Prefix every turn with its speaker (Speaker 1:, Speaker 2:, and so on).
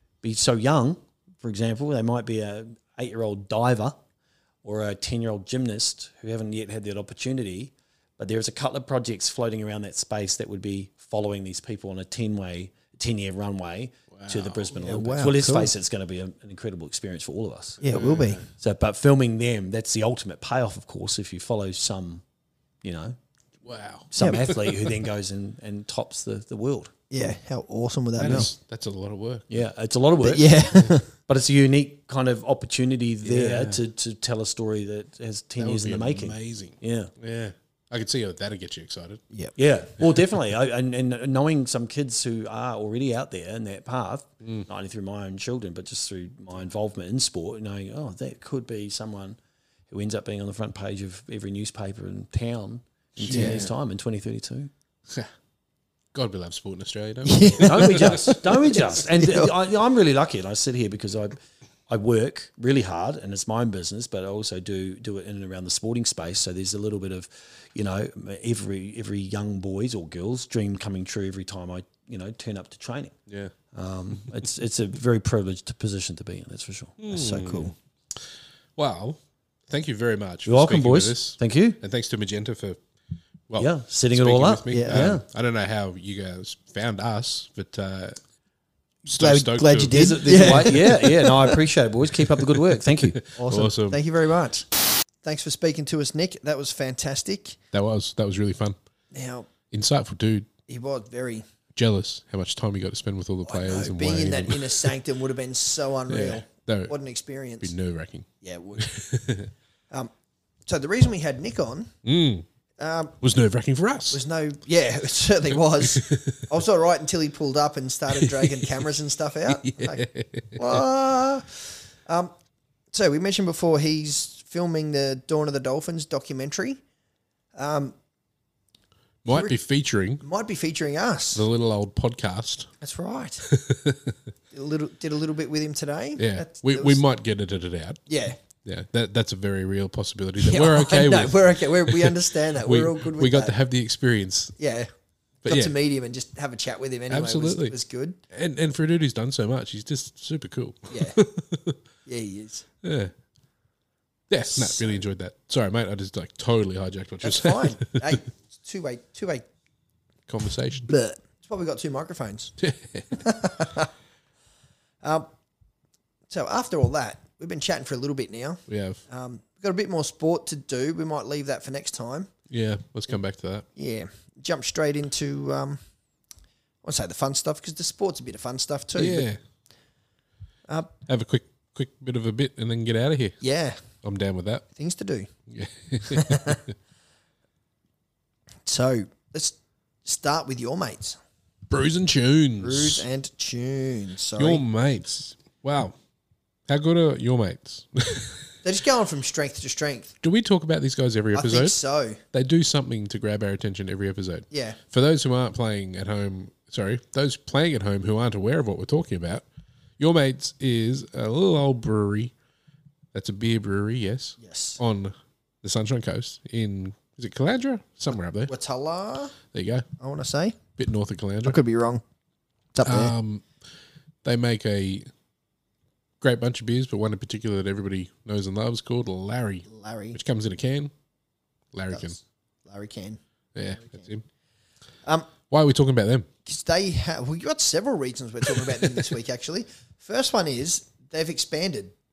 Speaker 1: be so young, for example, they might be a eight year old diver or a 10 year old gymnast who haven't yet had that opportunity. But there's a couple of projects floating around that space that would be following these people on a 10 way, 10 year runway to the Brisbane Olympics.
Speaker 2: wow,
Speaker 1: well, let's
Speaker 2: cool.
Speaker 1: face it, it's going to be a- an incredible experience for all of us.
Speaker 2: Yeah, it will be.
Speaker 1: So, but filming them, that's the ultimate payoff, of course, if you follow some, you know,
Speaker 3: Wow.
Speaker 1: some athlete who then goes and, and tops the, the world.
Speaker 2: Yeah, how awesome would that
Speaker 3: That
Speaker 2: be?
Speaker 3: is, that's a lot of work.
Speaker 1: Yeah, it's a lot of work,
Speaker 2: Yeah,
Speaker 1: but it's a unique kind of opportunity there to, to tell a story that has 10
Speaker 3: That
Speaker 1: years
Speaker 3: would be
Speaker 1: in the making.
Speaker 3: Amazing.
Speaker 1: Yeah.
Speaker 3: Yeah. I could see how that'd get you excited.
Speaker 1: Yeah, well, definitely. I, and, and knowing some kids who are already out there in that path, not only through my own children, but just through my involvement in sport, knowing, oh, that could be someone who ends up being on the front page of every newspaper in town in 10 years' time in 2032.
Speaker 3: God, we love sport in Australia, don't we?
Speaker 1: Don't we just? Don't we just? And I, I'm really lucky, and I sit here because I, I work really hard, and it's my own business, but I also do do it in and around the sporting space. So there's a little bit of, you know, every every young boy's or girl's dream coming true every time I you know turn up to training.
Speaker 3: yeah.
Speaker 1: Um, it's it's a very privileged position to be in, that's for sure.
Speaker 3: Mm.
Speaker 2: That's so cool.
Speaker 3: Well, thank you very much.
Speaker 1: You're
Speaker 3: for
Speaker 1: welcome,
Speaker 3: speaking to
Speaker 1: boys.
Speaker 3: this.
Speaker 1: Thank you.
Speaker 3: And thanks to Magenta for, well,
Speaker 1: Yeah, setting it
Speaker 3: speaking
Speaker 1: all up.
Speaker 3: with me.
Speaker 2: Yeah.
Speaker 3: Um,
Speaker 1: Yeah.
Speaker 3: I don't know how you guys found us, but uh, so
Speaker 2: Glad-
Speaker 3: stoked
Speaker 2: glad
Speaker 3: to-
Speaker 2: you did.
Speaker 1: There's a- there's a way- yeah, yeah. No, I appreciate it, boys. Keep up the good work. Thank you.
Speaker 2: Awesome.
Speaker 3: Awesome.
Speaker 2: Thank you very much. Thanks for speaking to us, Nick. That was fantastic.
Speaker 3: That was that was really fun.
Speaker 2: Now
Speaker 3: Insightful dude.
Speaker 2: he was very
Speaker 3: Jealous how much time you got to spend with all the players
Speaker 2: no,
Speaker 3: and
Speaker 2: being in
Speaker 3: Wayne.
Speaker 2: that inner sanctum would have been so unreal.
Speaker 3: yeah. No,
Speaker 2: What an
Speaker 3: be
Speaker 2: experience.
Speaker 3: nerve wracking.
Speaker 2: Yeah, it would. um, so the reason we had Nick on
Speaker 3: Was nerve wracking for us.
Speaker 2: was no, yeah, it certainly was. I was all right until he pulled up and started dragging cameras and stuff out. Like, "Wah." um, so we mentioned before he's filming the Dawn of the Dolphins documentary.
Speaker 3: Might be featuring
Speaker 2: Might be featuring us.
Speaker 3: the little old podcast.
Speaker 2: That's right. did a little did a little bit with him today.
Speaker 3: Yeah,
Speaker 2: That's-
Speaker 3: we,
Speaker 2: that
Speaker 3: we
Speaker 2: was-
Speaker 3: might get edited out.
Speaker 2: yeah.
Speaker 3: Yeah, that that's a very real possibility that
Speaker 2: Yeah,
Speaker 3: we're
Speaker 2: I
Speaker 3: okay
Speaker 2: know,
Speaker 3: with.
Speaker 2: We're okay. We're, we understand that.
Speaker 3: we
Speaker 2: we are all good with
Speaker 3: we got
Speaker 2: that.
Speaker 3: to have the experience,
Speaker 2: yeah.
Speaker 3: But
Speaker 2: got
Speaker 3: yeah.
Speaker 2: to meet him and just have a chat with him anyway.
Speaker 3: Absolutely.
Speaker 2: Was, was good.
Speaker 3: and and for a dude who's done so much, he's just super cool.
Speaker 2: Yeah. yeah, he is.
Speaker 3: Yeah, yeah, no, really enjoyed that. Sorry, mate, I just like totally hijacked what you
Speaker 2: That's
Speaker 3: said.
Speaker 2: fine. hey, it's two way, two way.
Speaker 3: Conversation.
Speaker 2: Bleh. That's why we got two microphones. um, so after all that, we've been chatting for a little bit now.
Speaker 3: We have.
Speaker 2: Um, we've got a bit more sport to do. We might leave that for next time.
Speaker 3: Yeah, let's come back to that.
Speaker 2: yeah, jump straight into um, I want to say the fun stuff because the sport's a bit of fun stuff too. but Uh,
Speaker 3: Yeah. have a quick quick bit of a bit and then get out of here.
Speaker 2: yeah,
Speaker 3: I'm down with that.
Speaker 2: things to do.
Speaker 3: Yeah.
Speaker 2: So let's start with your mates,
Speaker 3: Brews and tunes.
Speaker 2: brews and tunes. Sorry,
Speaker 3: your mates. Wow. How good are your mates?
Speaker 2: they're just going from strength to strength.
Speaker 3: Do we talk about these guys every
Speaker 2: I
Speaker 3: episode?
Speaker 2: think so.
Speaker 3: They do something to grab our attention every episode.
Speaker 2: Yeah,
Speaker 3: For those who aren't playing at home, sorry, those playing at home who aren't aware of what we're talking about, Your Mates is a little old brewery. That's a beer brewery, yes,
Speaker 2: yes.
Speaker 3: on the Sunshine Coast in, is it Calandra? Somewhere up there.
Speaker 2: Watala,
Speaker 3: There you go.
Speaker 2: I want to say.
Speaker 3: Bit north of Calandra.
Speaker 2: I could be wrong. It's up there.
Speaker 3: Um, they make a great bunch of beers, but one in particular that everybody knows and loves called Larry,
Speaker 2: Larry,
Speaker 3: which comes in a can. Larrykin.
Speaker 2: Larry can.
Speaker 3: Yeah, that's him.
Speaker 2: Um,
Speaker 3: Why are we talking about them?
Speaker 2: because they have. We've got several reasons we're talking about them this week. Actually, first one is they've expanded.